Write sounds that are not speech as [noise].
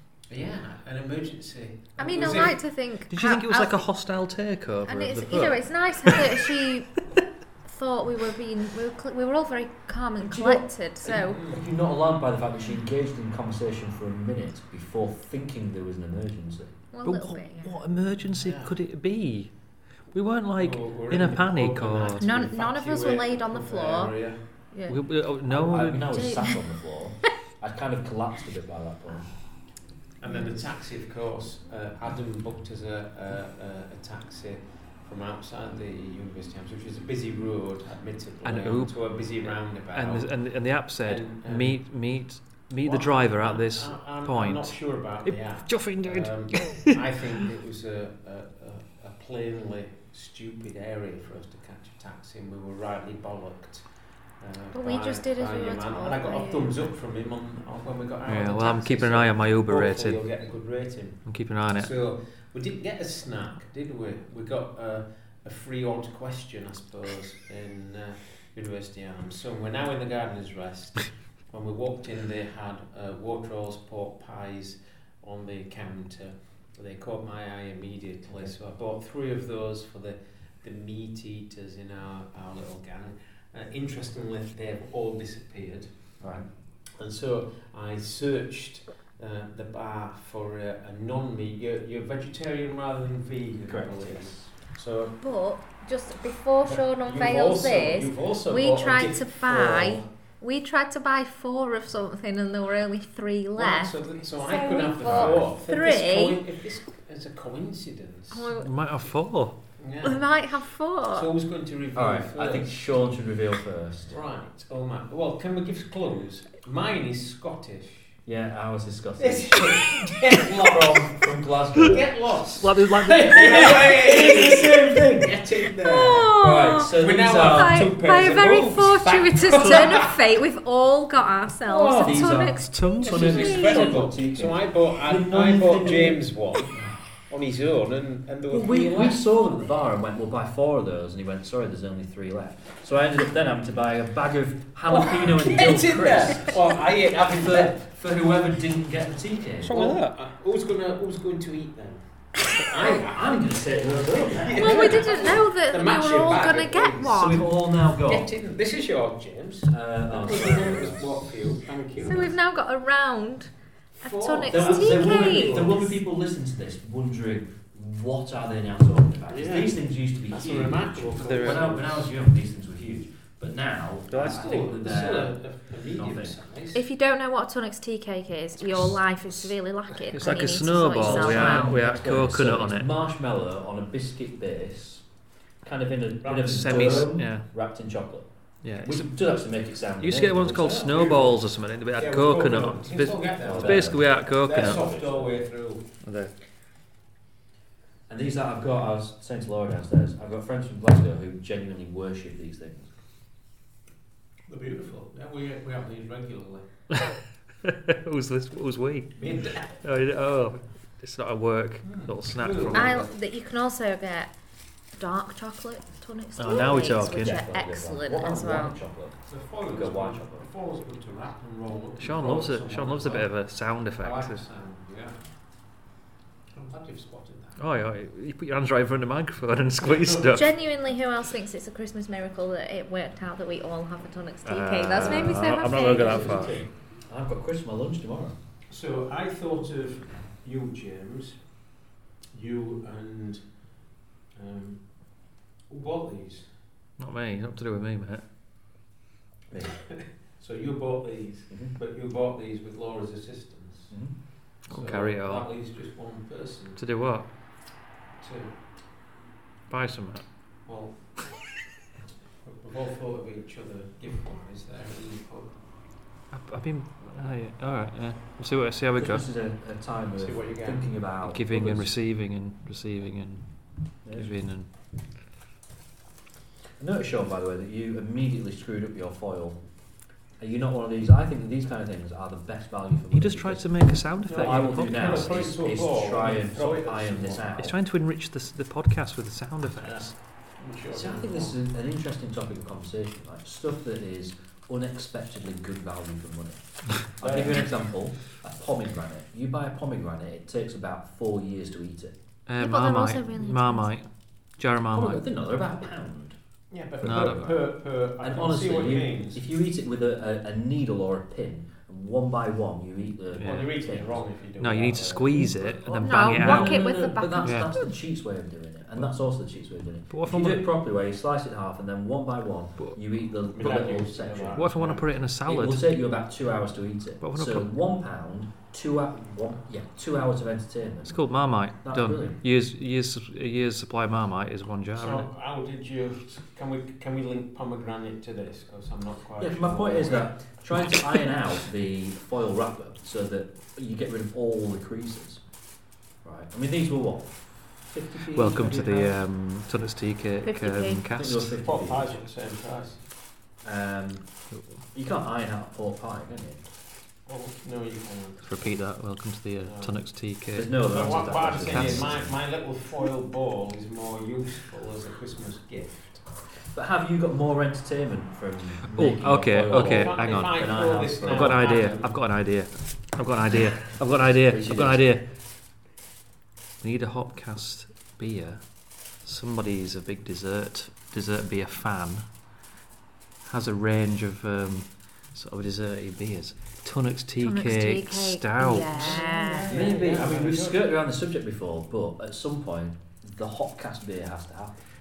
yeah, an emergency. I mean, I Was it- like to think. Did you I- think it was I- like a hostile takeover? of And it's the you know pub? it's nice that she thought we were being we were, cl- we were all very calm and Do you know- collected. So Mm. Are you not alarmed by the fact that she engaged in conversation for a minute before thinking there was an emergency? well, a But little what, bit. yeah. what emergency Yeah. could it be? We weren't like Well, we're in a the panic pub and or- had to None- none of us were evacuate laid on the the floor. area. Yeah. we, we, oh, no. I, I we- mean, I was Jane- sat on the floor. I'd kind of collapsed a bit by that point. And then the taxi, of course, uh, Adam booked us a, a, a, a taxi from outside the University House, which is a busy road, admittedly, And Uber- to a busy roundabout. and, the- and and the app said, And, um, meet meet meet the What? Ah. driver at this I, I'm, I'm point. not sure about It- the app. Joffin did. Um, I think it was a, a, a, a plainly stupid area for us to catch a taxi, and we were rightly bollocked Uh, But we by- just did as by we your were man. told And I got by a you. thumbs up from him on, on when we got out. Yeah, of the well, I'm taxi, keeping an so eye on my Uber hopefully rating. You'll get a good rating. I'm keeping an eye on it. So we didn't get a snack, did we? We got a, a free odd question, I suppose, in uh, University Arms. So we're now in the Gardener's [laughs] Rest. when we walked in, they had uh, water rolls, pork pies on the counter. They caught my eye immediately, so I bought three of those for the, the meat eaters in our, our little gang. Uh, interestingly, they've all disappeared. Right. And so I searched uh, the bar for a, a non-meat. You're, you're vegetarian rather than vegan, Correct, I believe. yes. So But just before Sean you've unveils also- this, you've also we bought a tried dip to for- buy we tried to buy four of something and there were only three Well, left. So, th- so I So could we have the bought fourth. If this, three. Oh, coi- if this is a coincidence. And We might have four. Yeah. we, we might have four. So who's going to reveal All right, first? I think Sean should reveal first. Right, oh man. Well, can we give clues? Mine is Scottish. Yeah, ours is Scottish. [laughs] Get lost. from, from Glasgow. [laughs] Get lost. Like, [laughs] like, it's the same thing. Get in there. Right, so We're these now are on Oh, by, two by pairs a of very wolves. fortuitous turn of fate, we've all got Oh, ourselves these a are- tonic [laughs] This is incredible. So I bought, I, I bought James one [laughs] on his own, and, and there were Well, we, three we left. saw them at the bar and went, we'll buy four of those. And he went, sorry, there's only three left. So I ended up then having to buy a bag of jalapeno and dill [laughs] Get in crisps there. Oh, I ain't having that. for, for whoever didn't get the TK. Well, uh, who's gonna Who's going to eat them? I, I'm going to say those up. Well, we didn't know that The we match were you all bag going to of get wings. So one. we've all now Get got. in. This is your James. Uh, oh, sorry. It was bought for you. Thank you. So we've now got a round of Four. tonic There will, there, will be, tea there will be people listening to this wondering what are they now talking about? 'Cause Yeah. these things used to be That's a huge. remarkable. When I, when I was young, these things were huge. But now, I That's think still, that that's still they're. a, a, a medium nothing. size. If you don't know what a tonic's tea cake is, your life is severely lacking. It's and like you a need to sort snowball. yourself We out. had, we had So coconut on it's it. Marshmallow on a biscuit base, kind of in a, in a Semi. dome, Yeah. wrapped in chocolate. Yeah. We You do that to make it sound. used to get ones called snowballs or something. and They had coconut. on. It's bas- it's basically we had They're coconut. [laughs] soft all the way through. And these that I've got, I was saying to Laura downstairs, I've got friends from Glasgow who genuinely worship these things. They're beautiful. Yeah, we, we have these regularly. Who's this? Who's we? Me and Dad. Oh, you- oh, it's not a work little snack. Ooh. From I, that you can also get dark chocolate tonics. Oh, now we're teas, talking. Which Yeah, are chocolate, excellent what as about well. white Chocolate. The foil We've is got good- white chocolate. The foil is good to wrap and roll up. Sean loves it. Sean loves a bit of a sound I like effect. the sound, yeah. I'm glad you've spotted that. Oh, yeah. You put your hands right in front of the microphone and [laughs] squeeze stuff. Genuinely, who else thinks it's a Christmas miracle that it worked out that we all have a tonics tea cake? That's made me so Uh, happy. I'm not going to go that far. I've got Chris for my lunch tomorrow. So I thought of you, James. You and um, who bought these? Not me. Not to do with me, mate. So you bought these, but you bought these with Laura's assistance. Mm-hmm. I'll so carry it all. That leaves just one person To do what? to Buy some. Well, [laughs] we've all thought of each other gift wise there in the pub. I've, I've been. Oh, yeah. All right. Yeah. We'll see what. See how we go. This is a, a time of See what you get. thinking about Giving and others. receiving and receiving and Yeah. giving and. I noticed, Sean, by the way, that you immediately screwed up your foil. Are you not one of these? I think that these kind of things are the best value for money. He just tried because to make a sound What effect. I in will the do now podcast. is, Throw it is to a ball try and and throw it at iron this someone. out. He's trying to enrich the s- the podcast with the sound effects. I'm sure So I think this is an an interesting topic of conversation, like stuff that is unexpectedly good value for money. I'll give you an example. A pomegranate. You buy a pomegranate, it takes about four years to eat it. Uh, Yeah, but they're also Marmite. really Marmite. Jar of Oh, I Marmite. didn't know they're about a pound. Yeah, but No, I per, don't per, per, I And can honestly, see what you, you means. if you eat it with a, a, a needle or a pin, and one by one you eat the. Yeah. Well, you're eating it pins. wrong if you do No, it you that need to way. squeeze it and then No, bang it whack out. it with the back But that's, of- that's the cheap's way of doing it, and that's also the cheap's way of doing it. But if what if I you do wanna- it properly, where you slice it in half, and then one by one, But- you eat the, the My dad little used to do section. that. What if I want to put it It in a will salad? take you about two hours to eat it. But when I so put- one pound, two hou- one yeah, two hours of entertainment. It's called Marmite. That's Done. brilliant. Years, years, a year's supply of Marmite is one jar. innit? So how did you? Can we can we link pomegranate to this? Because I'm not quite. Yeah, sure. my point is that trying to iron out the foil wrapper so that you get rid of all the creases. Right. I mean, these were what. 50p, Welcome to the 50p? um, Tunnets Tea Cake 50p. um, I think they were cast. 50p. Pot pies at the same price. Um, you can't iron out a pork pie, can you? Oh, No, you can't. Repeat that. Welcome to the uh, Tonics TK. There's no other But answer what, to what I'm that saying is question. my, my little foil ball is more useful as a Christmas gift. But have you got more entertainment from? Oh, making a okay, foil okay, ball hang than on. I If I have throw this um, from- I've got an idea. I've got an idea. I've got an idea. I've got an idea. I've got an idea. We need a Hopcast beer. Somebody's a big dessert dessert beer fan. Has a range of um, sort of desserty beers. Tonics tea Tonics, tea cake, cake, stout. Yeah. Maybe. I mean, we've skirted around the subject before, but at some point, the hopcast beer has to happen.